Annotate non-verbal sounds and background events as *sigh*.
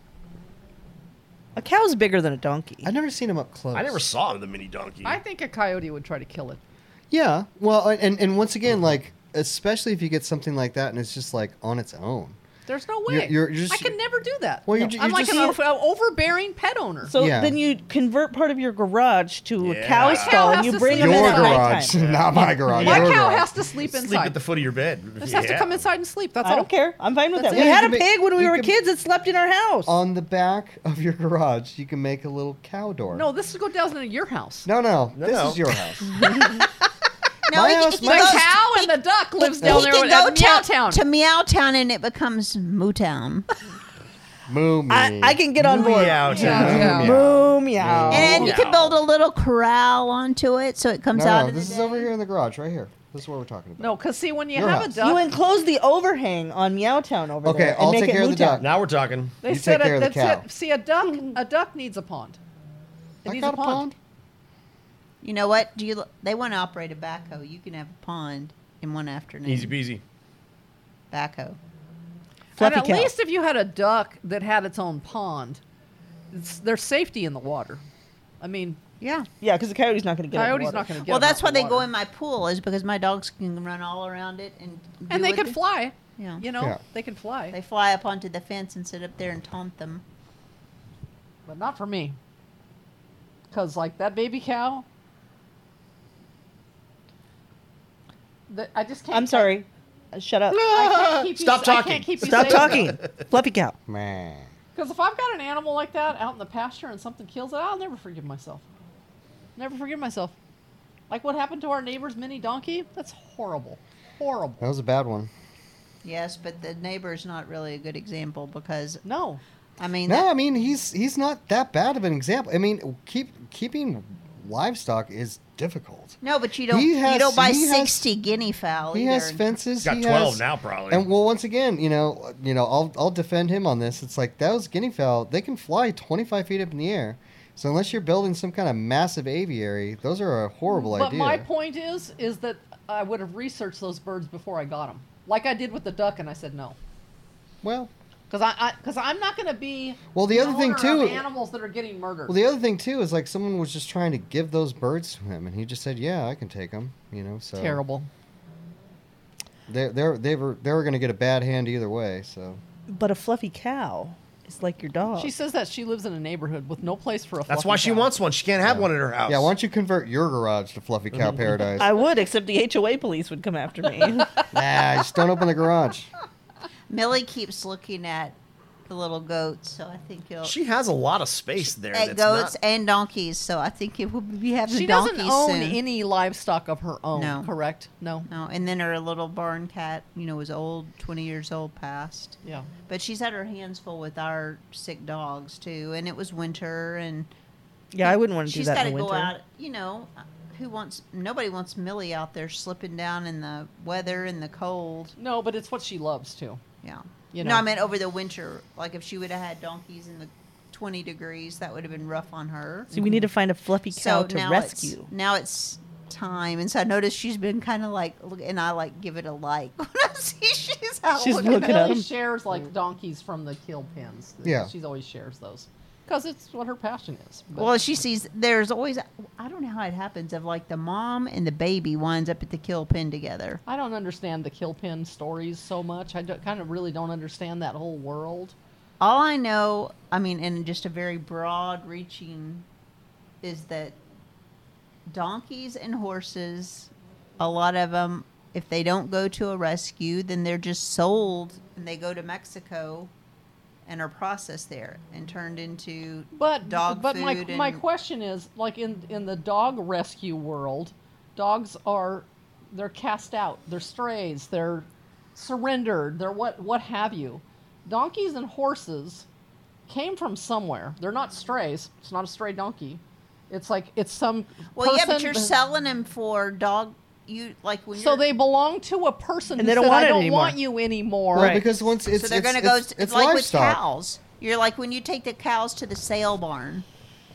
A cow's bigger than a donkey. I've never seen them up close. I never saw the mini donkey. I think a coyote would try to kill it. Yeah. Well, and and once Mm-hmm. again, like especially if you get something like that and it's just like on its own. There's no way. You're- you're just- I can never do that. Well, you're ju- I'm you're like just- an over- overbearing pet owner. So Yeah. then you convert part of your garage to a Yeah. cow My cow stall has and you to bring sleep them in Your at garage, *laughs* nighttime. not my garage. my your cow garage. has to sleep sleep inside. at the foot of your bed. this has to come inside and sleep. That's I all. don't care. I'm fine with That's that. it. We Yeah, had you a can make- pig when we you were can- kids that slept in our house. On the back of your garage, you can make a little cow door. No, this is go down to your house. no, no. No, this no. is your house. no My he, house- he my the goes, house- cow and the duck lives down he there can at go Meow to, Town. to meow town and it becomes moo town Oh, Moo I, me. I can get on board. Meow Yeah, town. yeah. Boom, meow. and you Meow. can build a little corral onto it so it comes No, out no, of this the is day. over here in the garage, right here. This is what we're talking about. No, because see, when you Your have a house. You duck, enclose the overhang on Meowtown over Okay, there. and I'll make take it care of the Mootown. duck. Now we're talking. they you said take care it, of the that's it. cow. See, a duck, *laughs* a duck needs a pond. It I needs got a pond. You know what? Do you? They want to operate a backhoe. You can have a pond in one afternoon. Easy peasy. backhoe. Fluffy and at cow. least if you had a duck that had its own pond, it's, there's safety in the water. I mean, Yeah. Yeah, because the coyote's not going to get out of coyote's the water. not going to get. well, them out that's the why they go water. in my pool is because my dogs can run all around it and. do And they what could fly. Yeah. You know, Yeah. they can fly, They fly up onto the fence and sit up there and taunt them. but not for me. Cause like that baby cow. The, I just can't. *laughs* I'm sorry. Uh, Shut up. I *laughs* can't keep you Stop s- I talking. can't keep you Stop safe. talking. *laughs* Fluffy cow. Man. Because if I've got an animal like that out in the pasture and something kills it, I'll never forgive myself. Never forgive myself. Like what happened to our neighbor's mini donkey? That's horrible. Horrible. That was a bad one. Yes, but the neighbor's not really a good example because No. I mean No, that- I mean he's he's not that bad of an example. I mean, keep keeping livestock is difficult. no, but you don't He you has- don't buy he has- sixty guinea fowl. He either. has and- fences. got he 12 has- now, probably. And well, once again, you know, you know, I'll I'll defend him on this. It's like those guinea fowl, they can fly 25 feet up in the air. So unless you're building some kind of massive aviary, those are a horrible but idea. my point is, is that I would have researched those birds before I got them, like I did with the duck, and I said no, well, because I, because I'm not going to be. Well, the other thing, owner of too- animals that are getting murdered. well, the other thing too is like someone was just trying to give those birds to him, and he just said, "Yeah, I can take them." You know, so Terrible. They they they were they were going to get a bad hand either way. So But a fluffy cow is like your Uh, dog. She says that she lives in a neighborhood with no place for a. That's fluffy why she cow. wants one. She can't have one at her house. yeah, why don't you convert your garage to Fluffy Cow Paradise? *laughs* I would, except the HOA police would come after me. *laughs* nah, just don't open the garage. Millie keeps looking at the little goats, so I think you'll She has a lot of space there. at That's goats not- and donkeys, so I think it will be having She donkeys doesn't own soon. any livestock of her own. No. Correct. No. no, and then her little barn cat, you know, was old, twenty years old, passed. Yeah. But she's had her hands full with our sick dogs too, and it was winter, and yeah, I wouldn't want to do she's that got to in the go winter. out. You know, who wants? Nobody wants Millie out there slipping down in the weather and the cold. No, but it's what she loves too. Yeah, You no, I know. meant over the winter. Like if she would have had donkeys in the twenty degrees, that would have been rough on her. See, we need to find a fluffy cow so to now rescue. It's, now it's time, and so I noticed she's been kind of like, look, and I like give it a like *laughs* when I see she's out. She's looking look looking at up. Millie them. shares like donkeys from the kill pens. Yeah. She's always shares those because it's what her passion is. But- Well, she sees there's always I don't know how it happens of like the mom and the baby winds up at the kill pen together. I don't understand the kill pin stories so much. I kind of really don't understand that whole world. All I know, I mean, in just a very broad reaching, is that donkeys and horses, a lot of them, if they don't go to a rescue, then they're just sold and they go to Mexico and are processed there and turned into But dog but food. my and, my question is like in in the dog rescue world, dogs are they're cast out, they're strays, they're surrendered, they're what what have you. Donkeys and horses came from somewhere. They're not strays. It's not a stray donkey. It's like it's some well, yeah, but person- you're selling them for dog. You like when So you're, they belong to a person who And they don't said, want I it don't anymore." want you anymore. Well, Right. because once it's so they're it's- going to go. it's, It's, it's like with livestock. cows. You're like when you take the cows to the sale barn,